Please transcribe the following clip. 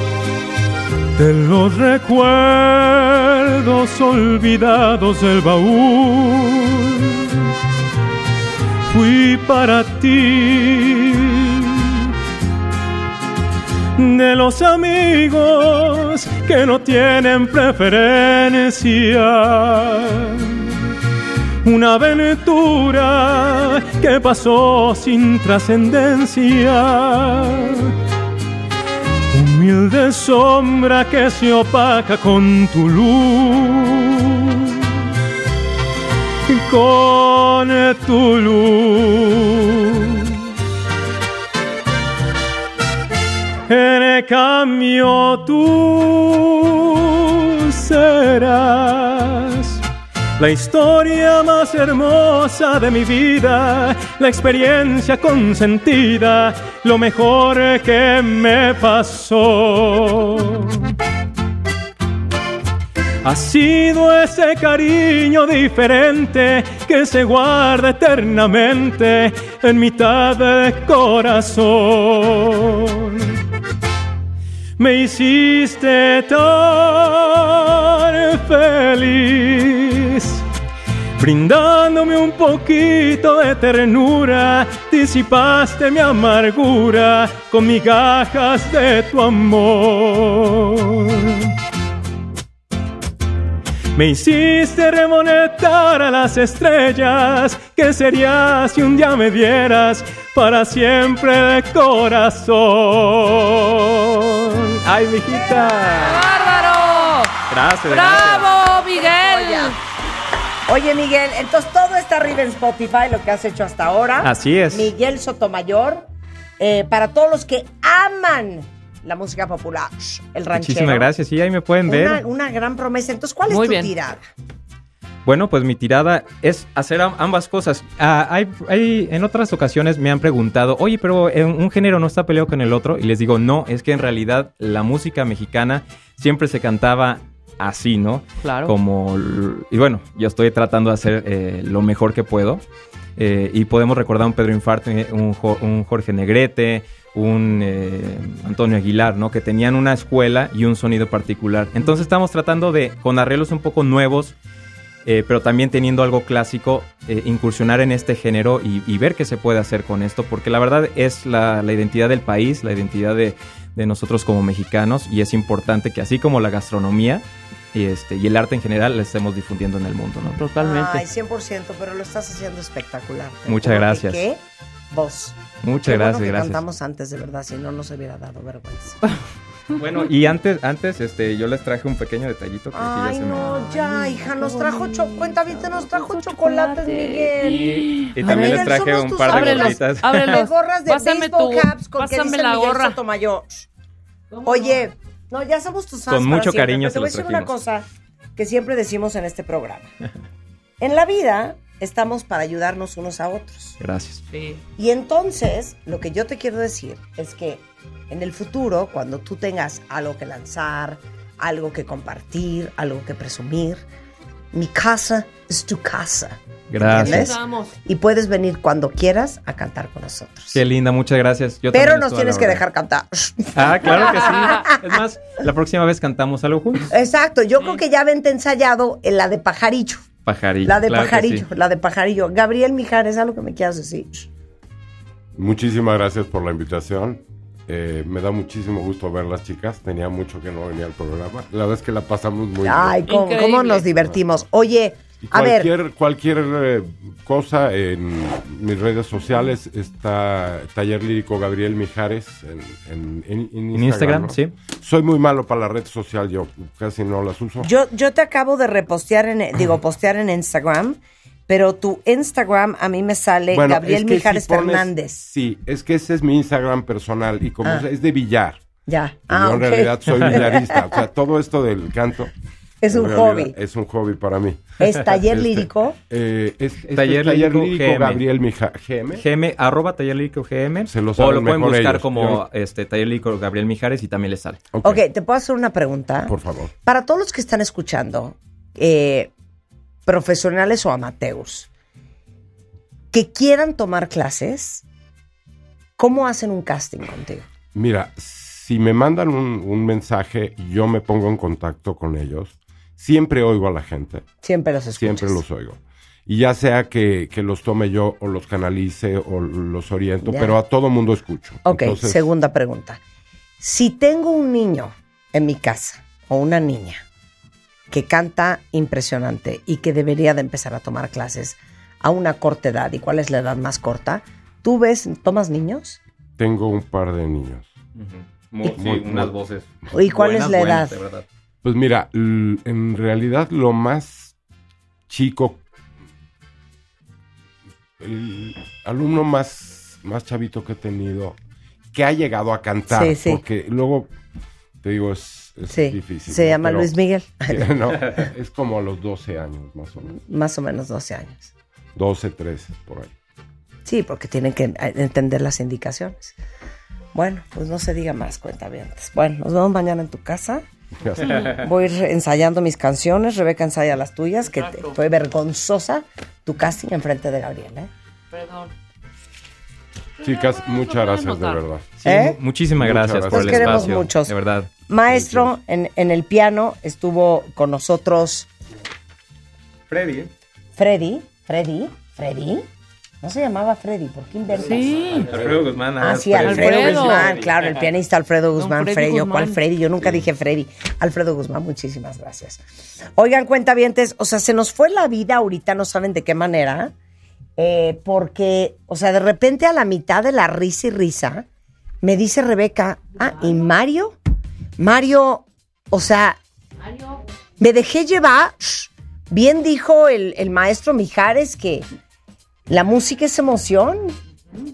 de los recuerdos olvidados del baúl. Fui para ti de los amigos que no tienen preferencia. Una aventura que pasó sin trascendencia. Humilde sombra que se opaca con tu luz, con tu luz. En cambio tú serás la historia más hermosa de mi vida, la experiencia consentida, lo mejor que me pasó. Ha sido ese cariño diferente que se guarda eternamente en mitad del corazón me hiciste tan feliz brindándome un poquito de ternura, disipaste mi amargura con migajas de tu amor. Me hiciste remonetar a las estrellas. ¿Qué sería si un día me dieras para siempre de corazón? ¡Ay, mijita! ¡Bárbaro! Gracias, gracias. ¡Bravo, Miguel! Oye, Miguel, entonces todo está arriba en Spotify, lo que has hecho hasta ahora. Así es. Miguel Sotomayor, eh, para todos los que aman la música popular, el ranchero. Muchísimas gracias. Sí, ahí me pueden ver. Una, una gran promesa. Entonces, ¿cuál Muy es tu bien. tirada? Bueno, pues mi tirada es hacer am- ambas cosas. Ah, hay, hay- en otras ocasiones me han preguntado, oye, pero eh, un género no está peleado con el otro. Y les digo, no, es que en realidad la música mexicana siempre se cantaba así, ¿no? Claro. Como, l- y bueno, yo estoy tratando de hacer eh, lo mejor que puedo. Eh, y podemos recordar a un Pedro Infarte, un, Jo- un Jorge Negrete, un eh, Antonio Aguilar, ¿no? Que tenían una escuela y un sonido particular. Entonces estamos tratando de, con arreglos un poco nuevos, eh, pero también teniendo algo clásico, eh, incursionar en este género y, y ver qué se puede hacer con esto, porque la verdad es la, la identidad del país, la identidad de, de nosotros como mexicanos, y es importante que así como la gastronomía y, este, y el arte en general, la estemos difundiendo en el mundo, ¿no? Totalmente. Ay, 100%, pero lo estás haciendo espectacular. Te Muchas juro que gracias. Qué voz. Muchas Qué bueno gracias, que gracias. cantamos antes, de verdad, si no nos hubiera dado vergüenza. Bueno, y antes, antes este, yo les traje un pequeño detallito que aquí ya Ay, se me- no, ya, hija, nos tracho cuenta bien, nos trajo chocolates, Miguel. Y, y A también ver, les traje somos un tus par de Ábrelos, gorritas. ábrelos. gorras de Pásame baseball tu- caps con que pásame dice la Miguel gorra. Sotomayor. Oye, no, ya somos tus fans Con para mucho siempre, cariño pero se Te voy a los decir una trajimos. cosa que siempre decimos en este programa. En la vida estamos para ayudarnos unos a otros. Gracias. Sí. Y entonces, lo que yo te quiero decir es que en el futuro, cuando tú tengas algo que lanzar, algo que compartir, algo que presumir, mi casa es tu casa. Gracias. ¿Entiendes? Vamos. Y puedes venir cuando quieras a cantar con nosotros. Qué linda, muchas gracias. Yo Pero también nos estuve a la tienes que hora. dejar cantar. Ah, claro que sí. Es más, la próxima vez cantamos algo juntos. Exacto, yo creo que ya vente ensayado en la de pajarillo. Pajarillo. La de claro que pajarillo, sí. la de pajarillo. Gabriel Mijares, algo que me quieras decir. Muchísimas gracias por la invitación. Eh, me da muchísimo gusto ver las chicas. Tenía mucho que no venía al programa. La verdad es que la pasamos muy Ay, bien. cómo, Increíble. cómo nos divertimos. Oye, Y a ver, cualquier, cualquier eh, cosa en mis redes sociales está Taller Lírico Gabriel Mijares en, en- en- en En Instagram, ¿no? sí. Soy muy malo para la red social, yo casi no las uso. yo, yo te acabo de repostear en, digo, postear en Instagram, pero tu Instagram a mí me sale Bueno, Gabriel es que si Mijares pones- Fernández. Ah. Sí, es que ese es mi Instagram personal y como es de billar. Ya. y yo en Ah, ok. realidad soy billarista. O sea, todo esto del canto. Es en un realidad, hobby. Es un hobby para mí. Es taller Este, lírico. eh, es, este Taller es taller Lírico lírico, GM. Gabriel Mija, GM. GM, arroba taller lírico GM. Se lo o saben lo pueden mejor buscar ellos, como yo- este, taller lírico Gabriel Mijares y también les sale. Ok, Ok, te puedo hacer una pregunta. Por favor. Para todos los que están escuchando, eh, profesionales o amateurs, que quieran tomar clases, ¿cómo hacen un casting contigo? Mira, si me mandan un, un mensaje, yo me pongo en contacto con ellos. Siempre oigo a la gente, Siempre los escuchas. siempre los oigo. Y ya sea que, que los tome yo o los canalice o los oriento, Ya. pero a todo mundo escucho. Ok, Entonces, segunda pregunta. Si tengo un niño en mi casa o una niña que canta impresionante y que debería de empezar a tomar clases a una corta edad, ¿y cuál es la edad más corta? ¿Tú ves, tomas niños? Tengo un par de niños. Muy, sí, unas voces. ¿Y cuál es la edad? Pues mira, l- en realidad lo más chico, el alumno más, más chavito que he tenido, que ha llegado a cantar, Sí, sí. porque luego, te digo, es, es Sí, difícil. se ¿no? llama Pero- Luis Miguel. No, es como a los 12 años, más o menos. Más o menos 12 años. 12, 13, por ahí. Sí, porque tienen que eh, entender las indicaciones. Bueno, pues no se diga más, cuenta bien. Bueno, nos vemos mañana en tu casa. Ya está. Voy a ir ensayando mis canciones. Rebeca ensaya las tuyas, que te- fue vergonzosa tu casting enfrente de Gabriel. ¿eh? Perdón. Chicas, muchas pueden gracias, de notar. verdad. ¿Eh? Muchísimas Muchas gracias gracias. por Los el queremos espacio. muchos. De verdad. Maestro, en, en el piano estuvo con nosotros Freddy. Freddy, Freddy, Freddy. No se llamaba Freddy, ¿por qué inventas? Sí. Alfredo Guzmán. Ah, sí, Alfredo. Alfredo, Alfredo. Guzmán, claro, el pianista Alfredo Guzmán, Freddy Freddy, yo, Guzmán. ¿cuál Freddy? Yo nunca dije Freddy. Alfredo Guzmán, muchísimas gracias. Oigan, cuentavientes, o sea, se nos fue la vida ahorita, no saben de qué manera, eh, porque, o sea, de repente a la mitad de la risa y risa, me dice Rebeca, ah, ¿y Mario? Mario, o sea, me dejé llevar, bien dijo el, el maestro Mijares que la música es emoción,